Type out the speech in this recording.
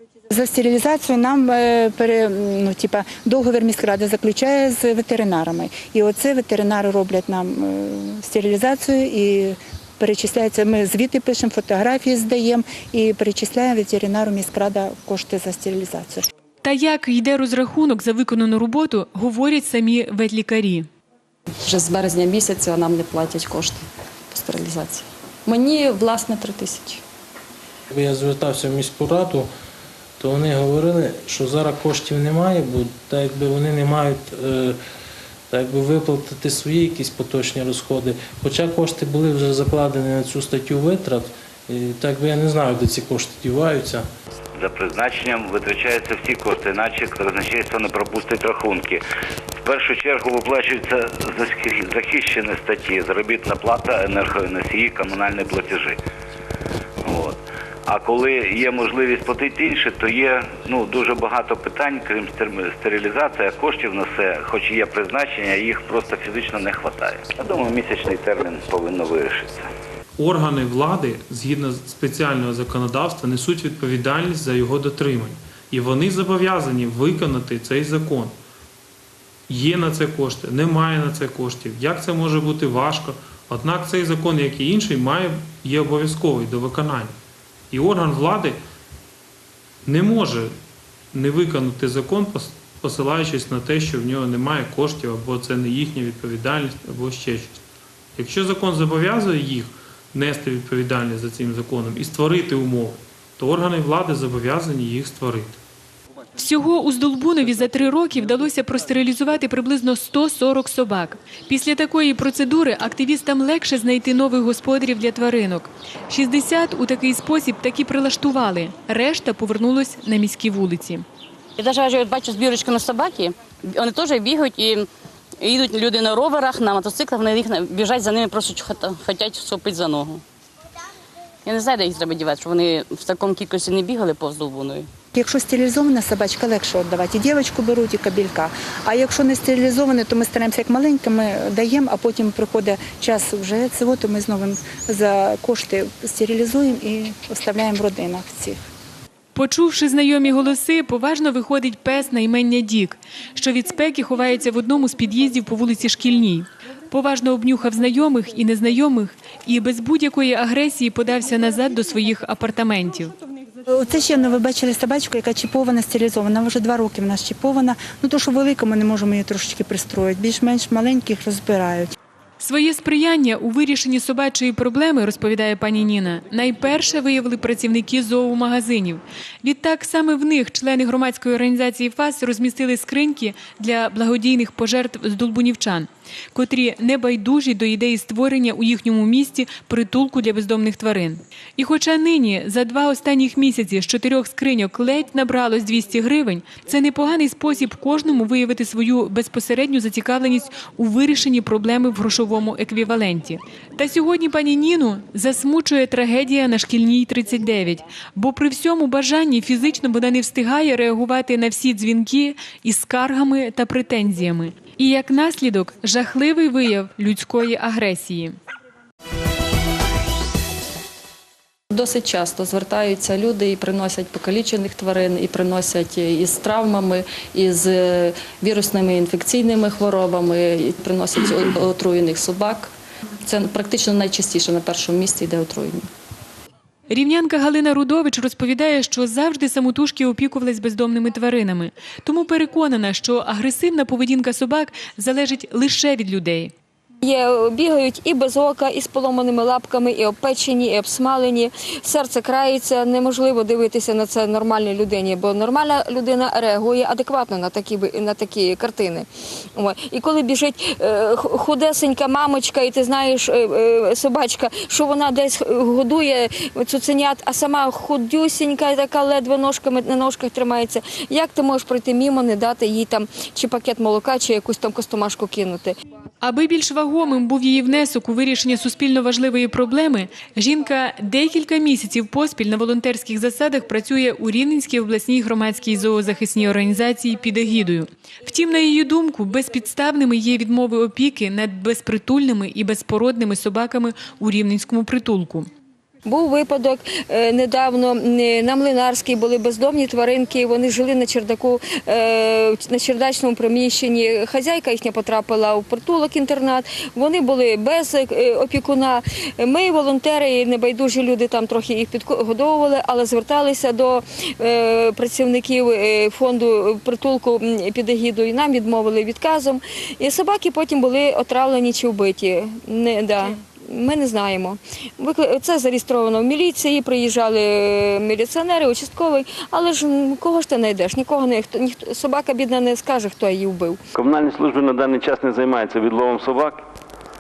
За стерилізацію нам е, пере, ну, типа, договір міськради заключає з ветеринарами. І оце ветеринари роблять нам е, стерилізацію і перечисляється. Ми звіти пишемо, фотографії здаємо і перечисляємо ветеринару міськрада кошти за стерилізацію. Та як йде розрахунок за виконану роботу, говорять самі ветлікарі. Вже з березня місяця нам не платять кошти по стерилізації. Мені, власне, три тисячі. Я звертався в міську раду, то вони говорили, що зараз коштів немає, бо так якби вони не мають е, так якби виплатити свої якісь поточні розходи. Хоча кошти були вже закладені на цю статтю витрат, і так би я не знаю, де ці кошти діваються. За призначенням витрачаються всі кошти, іначе казначейство не пропустить рахунки. В першу чергу виплачуються захищені статті, заробітна плата, енергоносії, комунальні платежі. А коли є можливість платити інше, то є ну, дуже багато питань, крім стер- стерилізації, коштів на все, хоч є призначення, їх просто фізично не вистачає. Я думаю, місячний термін повинно вирішитися. Органи влади, згідно спеціального законодавства, несуть відповідальність за його дотримання. І вони зобов'язані виконати цей закон. Є на це кошти, немає на це коштів. Як це може бути важко? Однак цей закон, як і інший, має, є обов'язковий до виконання. І орган влади не може не виконати закон, посилаючись на те, що в нього немає коштів, або це не їхня відповідальність, або ще щось. Якщо закон зобов'язує їх, нести відповідальність за цим законом і створити умови, то органи влади зобов'язані їх створити. Всього у Здолбунові за три роки вдалося простерилізувати приблизно 140 собак. Після такої процедури активістам легше знайти нових господарів для тваринок. 60 у такий спосіб таки прилаштували. Решта повернулось на міські вулиці. Я навіть бачу збірочку на собаки, вони теж бігають і йдуть люди на роверах, на мотоциклах, вони їх біжать за ними, просто хочуть схопити за ногу. Я не знаю, де їх треба дівати, щоб вони в такому кількості не бігали повз Долбуною. Якщо стерилізована собачка, легше віддавати. І дівчинку беруть, і кабелька. А якщо не стерилізована, то ми стараємося як маленькими даємо, а потім приходить час вже цього, то ми знову за кошти стерилізуємо і оставляємо в родинах цих. Почувши знайомі голоси, поважно виходить пес на імення Дік, що від спеки ховається в одному з під'їздів по вулиці Шкільній. Поважно обнюхав знайомих і незнайомих і без будь-якої агресії подався назад до своїх апартаментів. Оце ще ну, ви бачили собачку, яка чіпована, стерилізована. Вона вже два роки в нас чіпована. Ну то, що велика, ми не можемо її трошечки пристроїти. Більш-менш маленьких розбирають. Своє сприяння у вирішенні собачої проблеми, розповідає пані Ніна, найперше виявили працівники зоомагазинів. Відтак саме в них члени громадської організації ФАС розмістили скриньки для благодійних пожертв з долбунівчан, котрі небайдужі до ідеї створення у їхньому місті притулку для бездомних тварин. І хоча нині за два останніх місяці з чотирьох скриньок ледь набралось 200 гривень, це непоганий спосіб кожному виявити свою безпосередню зацікавленість у вирішенні проблеми в грошовому еквіваленті. Та сьогодні пані Ніну засмучує трагедія на шкільній 39, бо при всьому бажанні фізично вона не встигає реагувати на всі дзвінки із скаргами та претензіями. І як наслідок жахливий вияв людської агресії. Досить часто звертаються люди і приносять покалічених тварин, і приносять із травмами, із е, вірусними інфекційними хворобами, і приносять отруєних собак. Це практично найчастіше на першому місці йде отруєння. Рівнянка Галина Рудович розповідає, що завжди самотужки опікувалась бездомними тваринами. Тому переконана, що агресивна поведінка собак залежить лише від людей. Є, бігають і без ока, і з поломаними лапками, і обпечені, і обсмалені. Серце крається. Неможливо дивитися на це нормальній людині, бо нормальна людина реагує адекватно на такі на такі картини. І коли біжить е, худесенька мамочка, і ти знаєш, е, е, собачка, що вона десь годує цуценят, а сама худюсінька, така ледве ножками на ножках тримається. Як ти можеш пройти мімо, не дати їй там чи пакет молока, чи якусь там костомашку кинути? Аби більш вагомим був її внесок у вирішення суспільно важливої проблеми, жінка декілька місяців поспіль на волонтерських засадах працює у Рівненській обласній громадській зоозахисній організації під егідою. Втім, на її думку, безпідставними є відмови опіки над безпритульними і безпородними собаками у рівненському притулку. Був випадок е, недавно е, на Млинарській були бездомні тваринки. Вони жили на чердаку е, на чердачному приміщенні. Хазяйка їхня потрапила у притулок інтернат. Вони були без опікуна. Ми, волонтери, небайдужі люди там трохи їх підгодовували, але зверталися до працівників фонду притулку під егідою. Нам відмовили відказом. І собаки потім були отравлені чи вбиті. Не, да. Ми не знаємо. Це зареєстровано в міліції, приїжджали е, міліціонери, участковий, але ж кого ж ти знайдеш? Нікого не хто ніхто собака бідна не скаже, хто її вбив. Комунальні служби на даний час не займаються відловом собак,